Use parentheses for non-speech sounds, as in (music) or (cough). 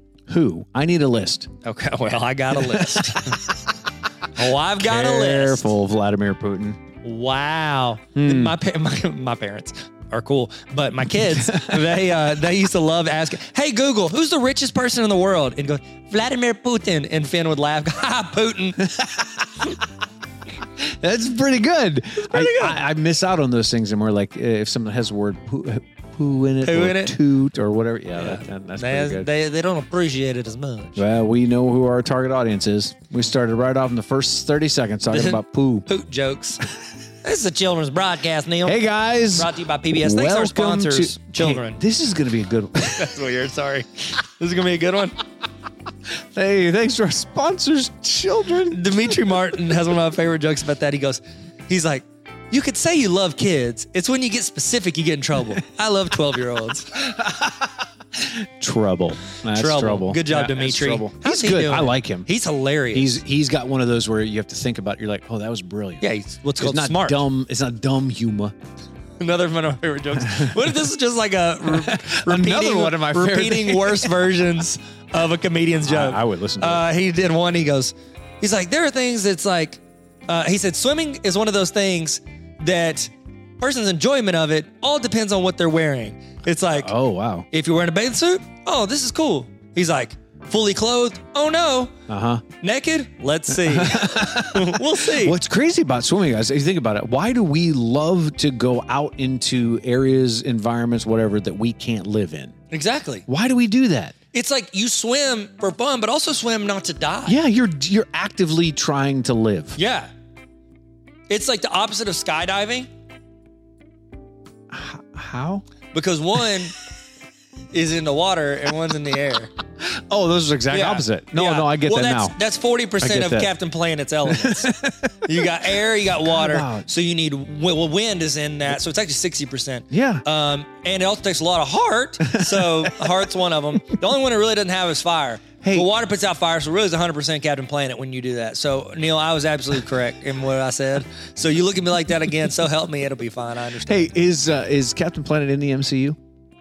Who? I need a list. Okay. (laughs) Well, I got (laughs) a list. oh, I've got a list. Careful, Vladimir Putin. Wow. Hmm. My, pa- (laughs) my my parents are cool, but (laughs) my kids they uh, they used to love asking, "Hey Google, who's the richest person in the world?" And go, "Vladimir Putin." And Finn would laugh, (laughs) "Ha, Putin." That's pretty good. I, I, I miss out on those things, and we're like, uh, if someone has the word poo, poo in it, Poo or in it? toot, or whatever. Yeah, that- that- that's they, pretty good. they they don't appreciate it as much. well, we know who our target audience is. We started right off in the first 30 seconds (laughs) talking about poo. Poot jokes. this is a children's broadcast, Neil. Hey, guys. Brought to you by PBS. Thanks to our Welcome sponsors, to- children. Hey, this is going to be a good one. (laughs) (laughs) That's weird. Sorry. This is gonna be a good one. hey, thanks to our sponsors, children. (laughs) Dimitri Martin has one of my favorite jokes about that. He goes, he's like, you could say you love kids. It's when you get specific, you get in trouble. I (laughs) love 12 year olds. Trouble. That's trouble. trouble. Good job, Yeah, that's Dimitri. trouble. He's How's he good. doing? I like him. He's hilarious. He's he's got one of those where you have to think about. You're like, oh, that was brilliant. yeah, he's what's it's called not smart. dumb. It's not dumb humor. Another one of my favorite jokes. What if this is just (laughs) like a re- Another repeating, one of my favorite repeating worse versions of a comedian's joke? I would listen to it. uh, He did one. He goes, he's like, there are things that's like, uh, he said, swimming is one of those things that person's enjoyment of it all depends on what they're wearing. It's like, Oh wow. If you're wearing a bathing suit, oh, this is cool. He's like, fully clothed? Oh no. Uh huh. Naked? Let's (laughs) see. we'll see. What's crazy about swimming, guys? If you think about it, why do we love to go out into areas, environments, whatever that we can't live in? Exactly. Why do we do that? It's like you swim for fun, but also swim not to die. Yeah, you're you're actively trying to live. Yeah. It's like the opposite of skydiving How? because (laughs) one is in the water and one's in the air. Oh, those are exact Yeah. opposite. No, Yeah. no, I get well, that that's, now. That's forty I percent get of that. Captain Planet's (laughs) elements. you got air, you got water, about- so you need wi- well, wind is in that, so it's actually sixty percent. Yeah. Um, and it also takes a lot of heart, (laughs) so heart's one of them. The only one it really doesn't have is fire. Hey. But water puts out fire, so it really it's 100% Captain Planet when you do that. So, Neil, I was absolutely correct in what I said. So, you look at me like that again, so help me, it'll be fine. I hey, understand. is uh, is Captain Planet in the MCU?